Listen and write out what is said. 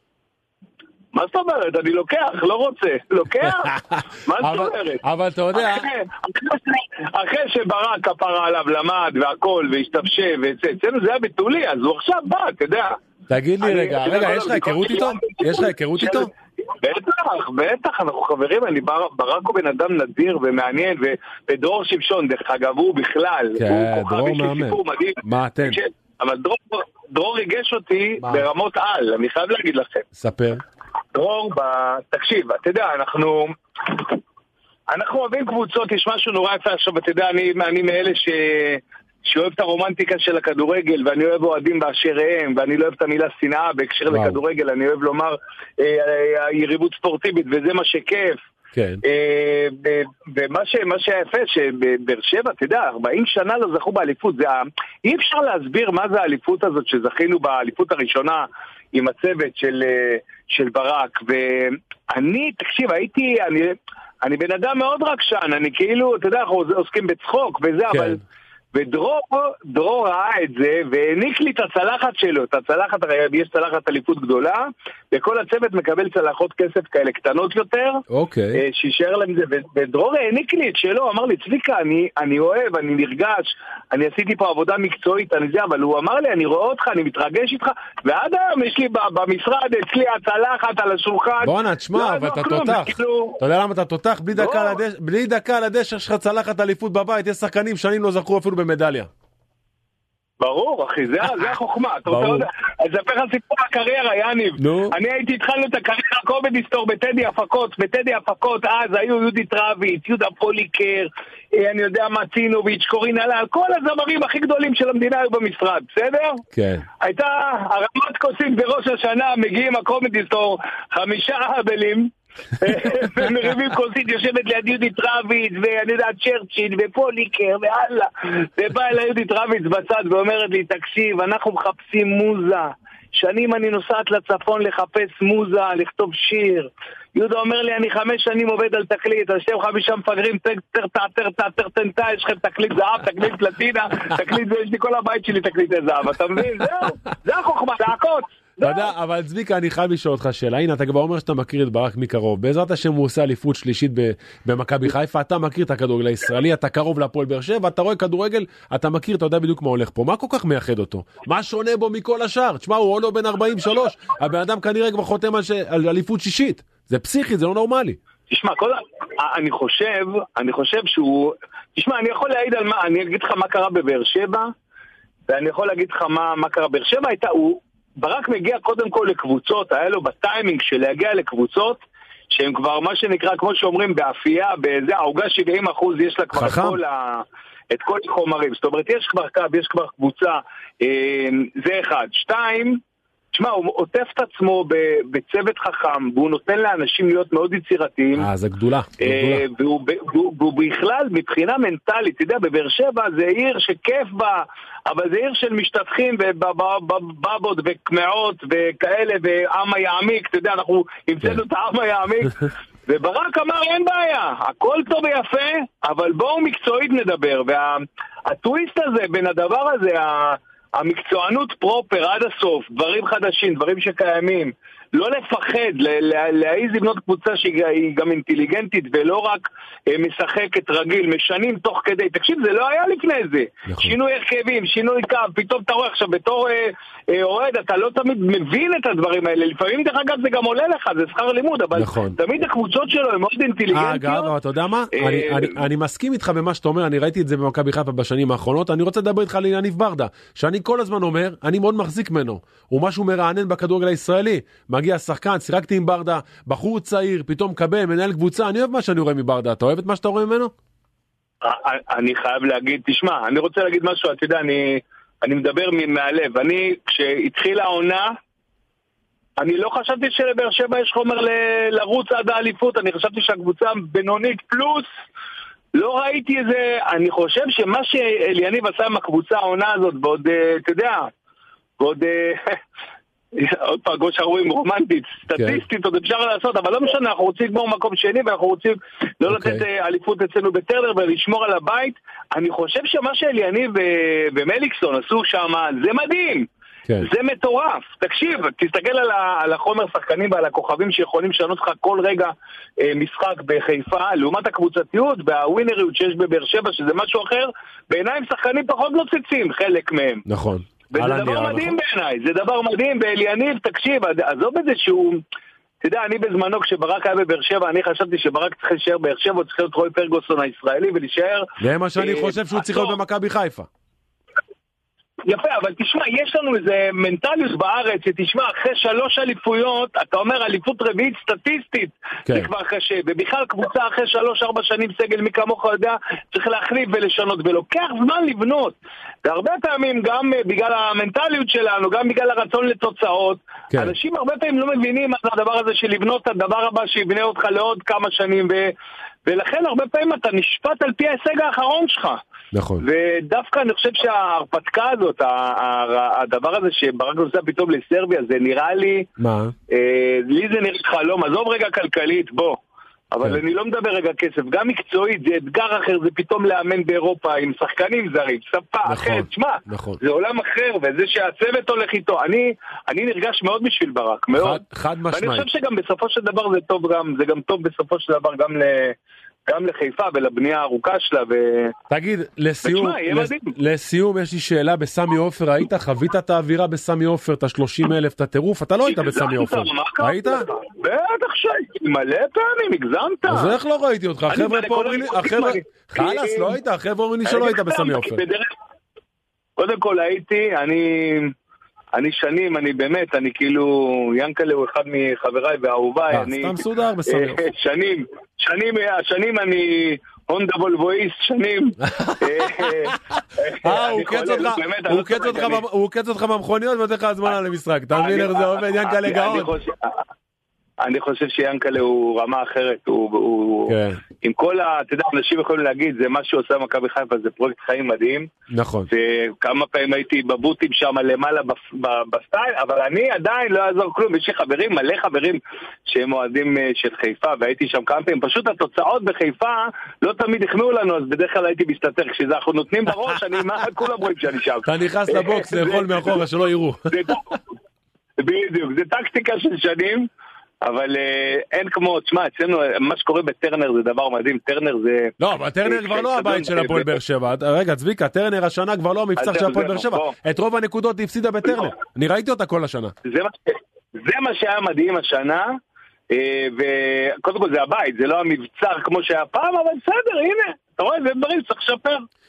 מה זאת אומרת? אני לוקח, לא רוצה. לוקח? מה זאת אומרת? אבל אתה יודע, אחרי- שברק כפרה עליו למד והכל והשתפשף, ואצלנו זה היה בתולי, אז הוא עכשיו בא, אתה יודע. תגיד לי רגע, יודע, רגע, יש לך היכרות איתו? יש לך היכרות איתו? בטח, בטח, אנחנו חברים, אני בר- ברק הוא בן אדם נדיר ומעניין, ודרור שמשון, דרך אגב, הוא בכלל, כן, הוא כוכב, יש לי. סיפור מדהים. מה. כן, אבל דרור- ריגש אותי? ברמות על, אני חייב להגיד לכם. ספר. דרור, ב... תקשיב, אתה יודע, אנחנו... אנחנו אוהבים קבוצות, יש משהו נורא יפה עכשיו, אתה יודע, אני, אני מאלה ש... שאוהב את הרומנטיקה של הכדורגל, ואני אוהב אוהדים באשר הם, ואני לא אוהב את המילה שנאה בהקשר וואו. לכדורגל, אני אוהב לומר אה, אה, יריבות ספורטיבית, וזה מה שכיף. כן. אה, ומה ש- מה שהיה יפה, שבאר שבע, אתה יודע, 40 שנה לא זכו באליפות. זה אי אפשר להסביר מה זה האליפות הזאת שזכינו באליפות הראשונה עם הצוות של, אה, של ברק. ואני, תקשיב, הייתי, אני, אני בן אדם מאוד רגשן, אני כאילו, אתה יודע, אנחנו עוסקים בצחוק וזה, כן. אבל... ודרור דרור ראה את זה והעניק לי את הצלחת שלו, את הצלחת, יש צלחת אליפות גדולה, וכל הצוות מקבל צלחות כסף כאלה קטנות יותר, אוקיי. אה, שישאר להם זה, ודרור העניק לי את שלו, אמר לי, צביקה, אני, אני אוהב, אני נרגש, אני עשיתי פה עבודה מקצועית, אני זה, אבל הוא אמר לי, אני רואה אותך, אני מתרגש איתך, ועד היום יש לי במשרד, אצלי הצלחת על השולחן. בואנה, לא תשמע, אבל אתה תותח. כאילו- אתה יודע למה אתה תותח? בלי לא. דקה על הדשא- בלי דקה על הדשא יש לך צלחת אליפות בבית, יש שחקנים שנים לא זכו אפילו במדליה. ברור, אחי, זה, זה החוכמה. אתה רוצה. אני אספר לך סיפור הקריירה, יניב. נו. אני הייתי, התחלנו את הקריירה קומדי סטור בטדי הפקות. בטדי הפקות אז היו יהודית רביץ, יהודה פוליקר, אה, אני יודע מה, צינוביץ', קורין הלל, כל הזמרים הכי גדולים של המדינה היו במשרד, בסדר? כן. הייתה הרמת כוסית בראש השנה, מגיעים הקומדי סטור, חמישה אהבלים, ומרימים כוסית, יושבת ליד יהודית רביץ, ואני יודע, צ'רצ'יל, ופוליקר, ואללה. ובאה אליי יהודית רביץ בצד ואומרת לי, תקשיב, אנחנו מחפשים מוזה. שנים אני נוסעת לצפון לחפש מוזה, לכתוב שיר. יהודה אומר לי, אני חמש שנים עובד על תקליט, אז שתיים חמישה מפגרים, טרטה, טרטה, טרטנטה, יש לכם תקליט זהב, תקליט פלטינה, תקליט, יש לי כל הבית שלי תקליטי זהב, אתה מבין? זהו, זה החוכמה, זה הקוץ. אתה יודע, אבל צביקה, אני חייב לשאול אותך שאלה. הנה, אתה כבר אומר שאתה מכיר את ברק מקרוב. בעזרת השם הוא עושה אליפות שלישית במכבי חיפה, אתה מכיר את הכדורגל הישראלי, אתה קרוב להפועל באר שבע, אתה רואה כדורגל, אתה מכיר, אתה יודע בדיוק מה הולך פה. מה כל כך מייחד אותו? מה שונה בו מכל השאר? תשמע, הוא עוד לא בן 43, הבן אדם כנראה כבר חותם על, ש... על אליפות שישית. זה פסיכי, זה לא נורמלי. תשמע, כל... אני חושב, אני חושב שהוא... תשמע, אני יכול להעיד על מה, אני אגיד לך מה קרה בבאר שבע, ואני יכול להגיד לך מה, מה קרה. באר שבע הייתה, הוא, ברק מגיע קודם כל לקבוצות, היה לו בטיימינג של להגיע לקבוצות שהם כבר מה שנקרא, כמו שאומרים, באפייה, בזה, העוגה 70 אחוז, יש לה כבר את כל, ה, את כל החומרים. זאת אומרת, יש כבר קו, יש כבר קבוצה, אה, זה אחד. שתיים, תשמע, הוא עוטף את עצמו בצוות חכם, והוא נותן לאנשים להיות מאוד יצירתיים. אה, זה גדולה. אה, והוא, בכלל, מבחינה מנטלית, אתה יודע, בבאר שבע זה עיר שכיף בה, אבל זה עיר של משתטחים ובבות וקמעות וכאלה, ועם היעמיק, אתה יודע, אנחנו המצאנו את העם היעמיק. וברק אמר אין בעיה, הכל טוב ויפה, אבל בואו מקצועית נדבר. והטוויסט הזה בין הדבר הזה, המקצוענות פרופר עד הסוף, דברים חדשים, דברים שקיימים, לא לפחד, להעיז לבנות קבוצה שהיא גם אינטליגנטית ולא רק אה, משחקת רגיל, משנים תוך כדי. תקשיב, זה לא היה לפני זה. נכון. שינוי הרכבים, שינוי קו, פתאום אתה רואה עכשיו בתור אה, אה, אוהד, אתה לא תמיד מבין את הדברים האלה. לפעמים, דרך אגב, זה גם עולה לך, זה שכר לימוד, אבל נכון. תמיד הקבוצות שלו הן מאוד אינטליגנטיות. אגב, אבל אתה יודע מה? אה, אני, אני, אני מסכים איתך במה שאתה אומר, אני ראיתי את זה במכבי חיפה בשנים האחרונות. אני רוצה לדבר איתך על יניב ברדה, שאני כל הזמן אומר, אני מאוד מחזיק ממנו. הוא משהו מרענן בכדורגל הישראלי. מגיע שחקן, שיחקתי עם ברדה, בחור צעיר, פתאום מקבל, מנהל קבוצה, אני אוהב מה שאני רואה מברדה, אתה אוהב את מה שאתה רואה ממנו? אני חייב להגיד, תשמע, אני רוצה להגיד משהו, אתה יודע, אני, אני מדבר מהלב. אני, כשהתחילה העונה, אני לא חשבתי שלבאר שבע יש חומר ל, לרוץ עד האליפות, אני חשבתי שהקבוצה בינונית פלוס, לא ראיתי איזה, אני חושב שמה שאליניב עשה עם הקבוצה העונה הזאת, ועוד, אה, אתה יודע, ועוד אה, עוד פעם, כמו שאנחנו רואים, רומנטית, כן. סטטיסטית, עוד אפשר לעשות, אבל לא משנה, אנחנו רוצים לגמור מקום שני, ואנחנו רוצים לא לתת אוקיי. אה, אליפות אצלנו בטרנר ולשמור על הבית. אני חושב שמה שאליניב ומליקסון עשו שם, זה מדהים. כן. זה מטורף. תקשיב, תסתכל על, ה, על החומר שחקנים ועל הכוכבים שיכולים לשנות לך כל רגע אה, משחק בחיפה, לעומת הקבוצתיות והווינריות שיש בבאר שבע, שזה משהו אחר, בעיניי הם שחקנים פחות נוצצים, חלק מהם. נכון. וזה דבר מדהים נכון? בעיניי, זה דבר מדהים, ואליניב, תקשיב, עזוב את זה שהוא... אתה יודע, אני בזמנו, כשברק היה בבאר שבע, אני חשבתי שברק צריך להישאר באר שבע, הוא צריך להיות רוי פרגוסון הישראלי ולהישאר... זה מה שאני אה, חושב שהוא צריך להיות במכבי חיפה. יפה, אבל תשמע, יש לנו איזה מנטליות בארץ, שתשמע, אחרי שלוש אליפויות, אתה אומר אליפות רביעית סטטיסטית, כן. זה כבר קשה, ובכלל קבוצה אחרי שלוש-ארבע שנים סגל, מי כמוך יודע, צריך להחליף ולשנות, ולוקח זמן לבנות. והרבה פעמים, גם uh, בגלל המנטליות שלנו, גם בגלל הרצון לתוצאות, כן. אנשים הרבה פעמים לא מבינים מה הדבר הזה של לבנות את הדבר הבא שיבנה אותך לעוד כמה שנים, ו... ולכן הרבה פעמים אתה נשפט על פי ההישג האחרון שלך. נכון. ודווקא אני חושב שההרפתקה הזאת, הדבר הזה שברק נוסע פתאום לסרביה, זה נראה לי... מה? אה, לי זה נראה חלום, עזוב רגע כלכלית, בוא. אבל כן. אני לא מדבר רגע כסף, גם מקצועית זה אתגר אחר, זה פתאום לאמן באירופה עם שחקנים זרים, שפה נכון, אחרת, שמע, נכון. זה עולם אחר, וזה שהצוות הולך איתו, אני, אני נרגש מאוד בשביל ברק, מאוד. חד, חד משמעית. ואני חושב שגם בסופו של דבר זה טוב גם, זה גם טוב בסופו של דבר גם ל... גם לחיפה ולבנייה הארוכה שלה. ו... תגיד, לסיום, ותשמע, לס... לסיום יש לי שאלה בסמי עופר, היית? חווית את האווירה בסמי עופר, את השלושים אלף, את הטירוף? אתה לא היית בסמי עופר. היית? בטח שהייתי, מלא פעמים, הגזמת. אז איך לא ראיתי אותך? החבר'ה פה אומרים לי, החבר'ה, חלאס, לא היית, החבר'ה אומרים לי שלא היית בסמי עופר. קודם כל הייתי, אני... אני שנים, אני באמת, אני כאילו, ינקלה הוא אחד מחבריי ואהוביי, אה, אני... סתם סודר בסמי עופר. שנים, שנים, שנים אני הונדה וולבואיסט, שנים. אה, הוא עוקץ אותך במכוניות ונותן לך הזמנה למשחק, אתה מבין איך זה עובד, ינקלה גאון. אני חושב שיאנקלה הוא רמה אחרת, הוא, הוא כן. עם כל ה... אתה יודע, אנשים יכולים להגיד, זה מה שעושה מכבי חיפה, זה פרויקט חיים מדהים. נכון. וכמה פעמים הייתי בבוטים שם למעלה בסטייל, אבל אני עדיין לא יעזור כלום, יש לי חברים, מלא חברים שהם אוהדים אה, של חיפה, והייתי שם כמה פעמים, פשוט התוצאות בחיפה לא תמיד החמיאו לנו, אז בדרך כלל הייתי מסתתר, כשאנחנו נותנים בראש, אני, מה, כולם רואים שאני שם. אתה נכנס לבוקס לאכול מאחורה שלא יראו. בדיוק, זה טקטיקה של שנים, אבל אה, אין כמו, תשמע, אצלנו, אה, מה שקורה בטרנר זה דבר מדהים, טרנר זה... לא, אבל טרנר כבר לא הבית של הפועל באר שבע. רגע, צביקה, טרנר השנה כבר לא המבצר של הפועל באר שבע. את רוב הנקודות היא הפסידה בטרנר. אני ראיתי אותה כל השנה. זה מה, שהיה מדהים השנה, אה, וקודם כל זה הבית, זה לא המבצר כמו שהיה פעם, אבל בסדר, הנה, אתה רואה, זה דברים שצריך לשפר.